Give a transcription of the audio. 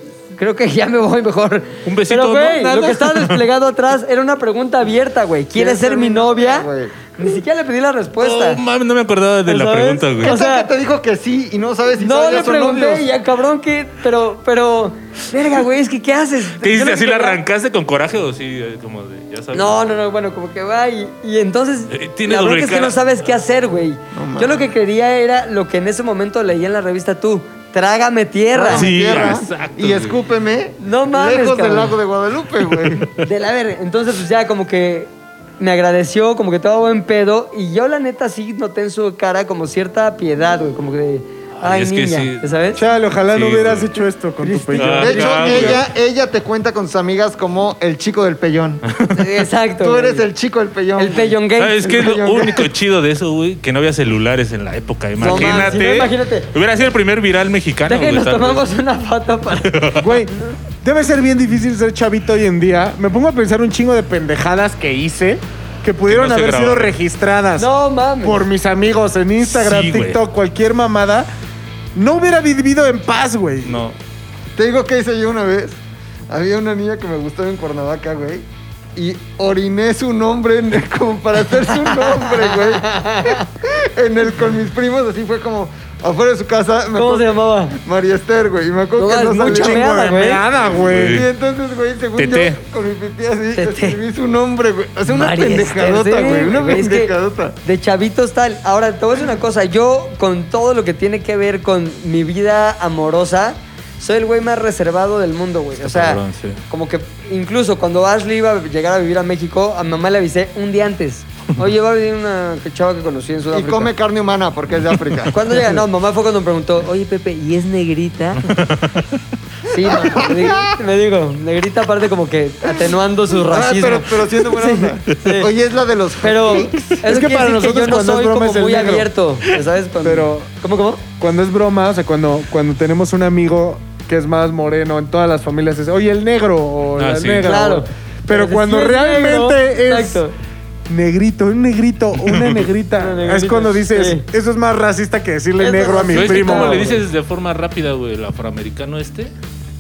Creo que ya me voy mejor. Un Pero, besito, güey, ¿no? lo que estaba desplegado atrás era una pregunta abierta, güey. ¿Quieres ser mi novia? güey? Ni siquiera le pedí la respuesta. No mames, no me acordaba de la ¿Sabes? pregunta, güey. ¿Qué O tal sea, que te dijo que sí y no sabes si No todavía le son pregunté, novios? y ya cabrón, que. Pero, pero. Verga, güey, es que ¿qué haces? ¿Qué Yo hiciste? le ¿Así dije, la "Ah". arrancaste con coraje o sí? eh, Como de, ya sabes. No, no, no, bueno, como que va y, y entonces. Eh, tienes la bronca es recara- que no sabes qué hacer, güey. Yo lo que quería era lo que en ese momento leía en la revista tú: Trágame tierra. Ah, Sí. Tierra, exacto, y güey. escúpeme No mames, lejos cabrón. del lago de Guadalupe, güey. De la ver, entonces pues ya como que me agradeció, como que todo buen pedo. Y yo la neta sí noté en su cara como cierta piedad, güey, como que de. Ay, Ay, es que niña, sí. ¿sabes? Chale, ojalá no Sí, hubieras güey. hecho esto con tu Triste. pecho. Ah, De hecho, claro, güey. ella, ella te cuenta con sus amigas como el chico del pellón. Exacto. Tú güey. eres el chico del pellón. El pellón gay. ¿Sabes qué Ah, es El lo pellón gay. único chido de eso, güey? Que no había celulares en la época. mames, si Imagínate. no, imagínate. Hubiera sido el primer viral mexicano, Deja que güey. nos tal vez. tomamos una foto para. Güey, debe ser bien difícil ser chavito hoy en día. Me pongo a pensar un chingo de pendejadas que hice que pudieron Que no se haber sido grabaron. registradas No mames. por mis amigos en Instagram, Sí, güey. TikTok, cualquier mamada. No hubiera vivido en paz, güey. No. Te digo que hice yo una vez. Había una niña que me gustaba en Cuernavaca, güey. Y oriné su nombre en el- como para hacer su nombre, güey. en el con mis primos, así fue como afuera de su casa. me ¿Cómo acuerdo- se llamaba? María Esther, güey. Y me acuerdo No, que es no mucha sabía. mea- Chingo de güey. meada, Y güey. entonces, güey, según Teté. yo, con mi pipí así, Teté. escribí su nombre, güey. O sea, una María pendejadota, Esther, güey. Una es que pendejadota. de chavitos tal. Ahora, te voy a decir una cosa. Yo, con todo lo que tiene que ver con mi vida amorosa, soy el güey más reservado del mundo, güey. O sea, cabrón, sí. como que incluso cuando Ashley iba a llegar a vivir a México, a mi mamá le avisé un día antes. Oye, va a venir una chava que conocí en Y Sudáfrica. come carne humana porque es de África. ¿Cuándo llega? No, mamá fue cuando me preguntó, oye Pepe, ¿y es negrita? Sí, mamá, me digo, me digo, negrita aparte como que atenuando su Ah, racismo. pero, pero siendo buena onda. sí. Oye, es la de los Pero hotcakes. es que para nosotros yo no cuando es soy broma como es el muy negro. abierto, ¿sabes? Cuando- Pero- ¿Cómo, cómo? Cuando es broma, o sea, cuando, cuando tenemos un amigo que es más moreno, en todas las familias es, oye, el negro o Ah, la sí. negra. Claro. o- Pero si cuando es realmente negro, es Exacto. negrito, un negrito, una negrita, Una negrita, es cuando dices, sí. eso es más racista que decirle Eso es negro a mi ¿Sabes que primo. ¿Cómo le güey. dices de forma rápida, güey, el afroamericano este?